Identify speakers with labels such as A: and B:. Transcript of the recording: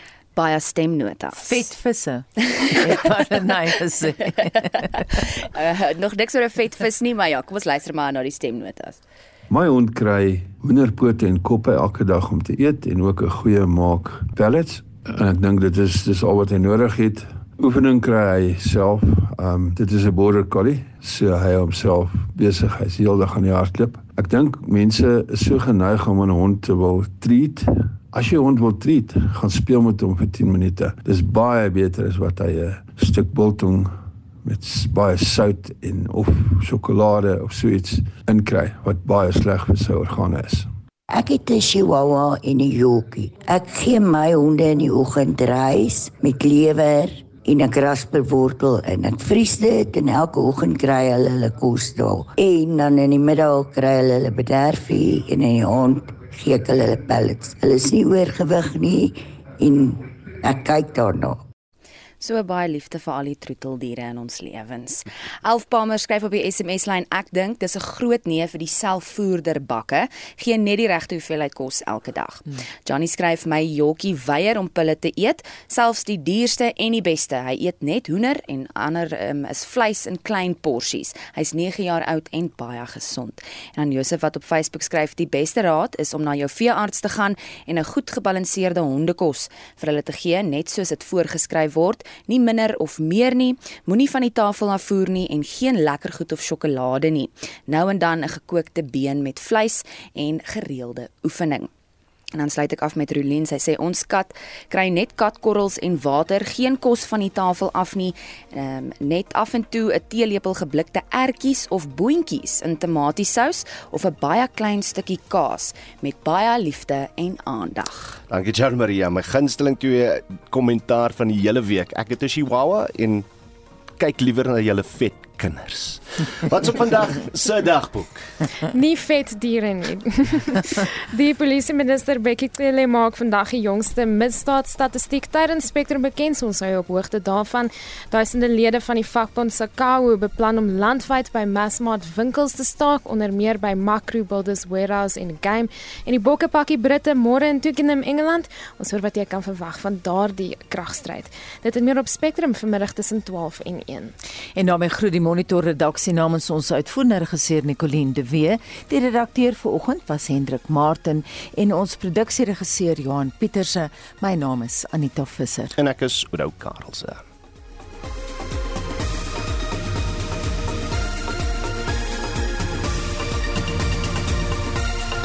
A: Baie stemnotas.
B: Vetvisse. Ek het nee gesê.
A: uh, nog niks oor 'n vetvis nie, maar ja, kom ons luister maar na die stemnotas.
C: My hond kry hoenderpote en koppe elke dag om te eet en ook 'n goeie maak pellets. En ek dink dit is dis al wat hy nodig het. Oefening kry hy self. Ehm um, dit is 'n border collie, so hy homself besig. Hy's heeldag aan die hardloop. Ek dink mense is so geneig om 'n hond te wil treat As jy hond wil treat, gaan speel met hom vir 10 minute. Dis baie beter as wat hy 'n stuk biltong met baie sout en of sjokolade of so iets inkry wat baie sleg vir sy organe is.
D: Ek het 'n chihuahua en 'n yorkie. Ek gee my honde in die oggend reis met lewer en 'n grasperwortel en ek vries dit en elke oggend kry hulle hulle kos daar. En dan in die middag kry hulle hulle bederfie en in die aand gee ek hulle pellets. Hulle is nie oorgewig nie en ek kyk daarna.
A: So baie liefde vir al die troeteldiere in ons lewens. Elf Palmer skryf op die SMS-lyn: Ek dink dis 'n groot nee vir die selfvoerder bakke. Gee net die regte hoeveelheid kos elke dag. Hmm. Johnny skryf: My jockie weier om pille te eet, selfs die duurste en die beste. Hy eet net hoender en ander um, is vleis in klein porsies. Hy's 9 jaar oud en baie gesond. En dan Josef wat op Facebook skryf: Die beste raad is om na jou veearts te gaan en 'n goed gebalanseerde hondekos vir hulle te gee, net soos dit voorgeskryf word nie minder of meer nie. Moenie van die tafel afvoer nie en geen lekker goed of sjokolade nie. Nou en dan 'n gekookte been met vleis en gereelde oefening. En dan sluit ek af met Rolien. Sy sê ons kat kry net katkorrels en water, geen kos van die tafel af nie. Ehm um, net af en toe 'n teelepel geblikte ertjies of boontjies in tomatiesous of 'n baie klein stukkie kaas met baie liefde en aandag.
E: Dankie Jan Maria, my gunsteling twee kommentaar van die hele week. Ek het 'n Chihuahua en kyk liewer na julle vet kinders. Wat's op vandag se dagboek?
F: Nie vet diere nie. Die polisie minister Bekkie Cele maak vandag die jongste misdaadstatistiek tydens Spectrum bekend. Ons hou op hoogte daarvan. Duisende lede van die vakbond SACAWU beplan om landwyd by Massmart winkels te staak, onder meer by Macro Builders Warehouse en Game en die bokkepakkie Britte môre in Twickenham, Engeland. Ons hoor wat jy kan verwag van daardie kragstryd. Dit is meer op Spectrum vanmiddag tussen 12 en 1.
B: En daarmee groet die Monitor redaksie namens ons uitvoerende regisseur Nicoline de Wee. Die redakteur vanoggend was Hendrik Martin en ons produksieregisseur Johan Pieterse. My naam is Anita Visser
E: en ek is Oudou Karelse.